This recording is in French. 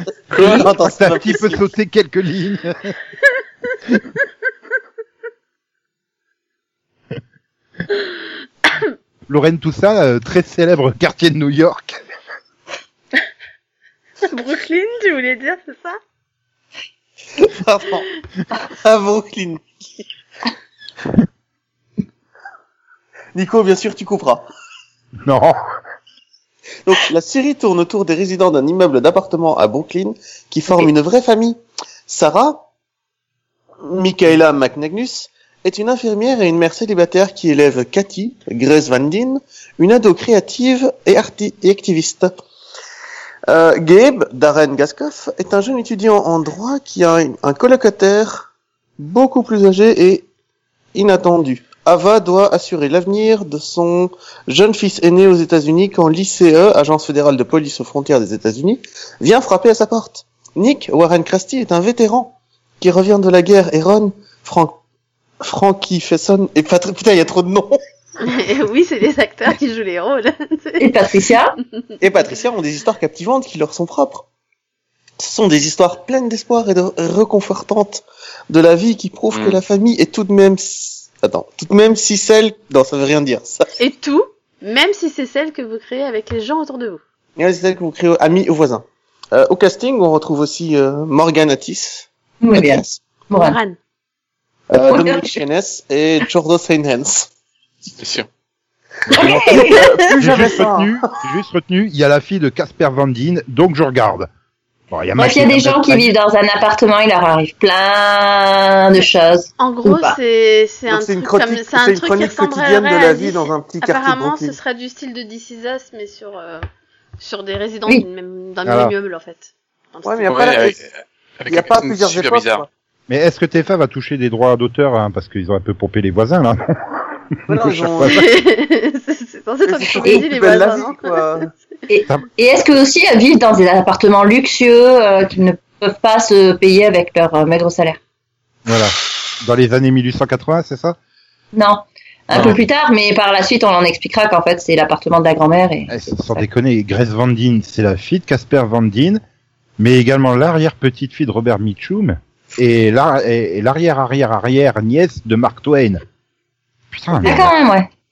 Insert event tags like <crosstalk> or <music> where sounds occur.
Quoi Non, attends, c'est T'as pas un petit peu possible. sauté quelques <laughs> lignes. Lorraine Toussaint, euh, très célèbre quartier de New York. <laughs> Brooklyn, tu voulais dire, c'est ça Pardon. À Brooklyn. Nico, bien sûr, tu comprends. Non. Donc, la série tourne autour des résidents d'un immeuble d'appartements à Brooklyn qui forme une vraie famille. Sarah, Michaela McNagnus, est une infirmière et une mère célibataire qui élève Cathy, Grace Van Dien, une ado créative et, arti- et activiste. Euh, Gabe, Darren Gaskoff, est un jeune étudiant en droit qui a une- un colocataire beaucoup plus âgé et inattendu. Ava doit assurer l'avenir de son jeune fils aîné aux États-Unis quand l'ICE, agence fédérale de police aux frontières des États-Unis, vient frapper à sa porte. Nick Warren Krusty est un vétéran qui revient de la guerre et Ron, Frank, Frankie Fesson et Patrick. Putain, il y a trop de noms. <laughs> Oui, c'est les acteurs qui jouent les rôles. Et Patricia, Et Patricia ont des histoires captivantes qui leur sont propres. Ce sont des histoires pleines d'espoir et de et reconfortantes de la vie qui prouvent Mm. que la famille est tout de même. si- Attends, tout de même si celle. Non, ça veut rien dire. Ça. <laughs> Et tout, même si c'est celle que vous créez avec les gens autour de vous. Mais ouais, c'est celle que vous créez aux- amis ou voisins. Euh, au casting, on retrouve aussi euh, Morgan Attis, oui, bien. Atlas, Moran. Moran. euh, Dominique Chenes et Jordan Saint-Hans. C'est sûr. Plus J'ai <laughs> jamais juste, ça. hein. retenu, j'ai juste retenu, il y a la fille de Casper Van Dien, donc je regarde. Bon, y a Bref, il y a Mathilde des gens qui Mathilde. vivent dans un appartement, il leur arrive plein de choses. En gros, Ou pas. c'est c'est un Donc, C'est truc une comme chronique, c'est un c'est truc une qui chronique ressemblerait quotidienne de à la This- vie dans un petit quartier de Apparemment, ce Brooklyn. sera du style de This Is Us, mais sur euh, sur des résidents Oui. d'une même- d'un Voilà. même immeuble en fait. Un Ouais, style. mais y a pas, Ouais, la- avec- il avec n'y a un pas casting plusieurs super époques. bizarre. quoi. Mais est-ce que TFA va toucher des droits d'auteur, hein, parce qu'ils ont un peu pompé les voisins, là? Ouais, non, ils Chaque ont- fois. C'est <laughs> c'est censé être c'est une surtout comédie, qu'ils les veulent la voisins, vie, non quoi. Et est-ce que aussi elles vivent dans des appartements luxueux euh, qu'ils ne peuvent pas se payer avec leur euh, maigre salaire Voilà. Dans les années 1880, c'est ça? Non, un Non. peu plus tard, mais par la suite on en expliquera qu'en fait c'est l'appartement de la grand-mère et Eh, sans déconner, Grace Van Dien, c'est la fille de Casper Van Dien, mais également l'arrière-petite-fille de Robert Mitchum et l'ar- et- et l'arrière-arrière-arrière-nièce de Mark Twain. Putain, mais ah quand même ouais.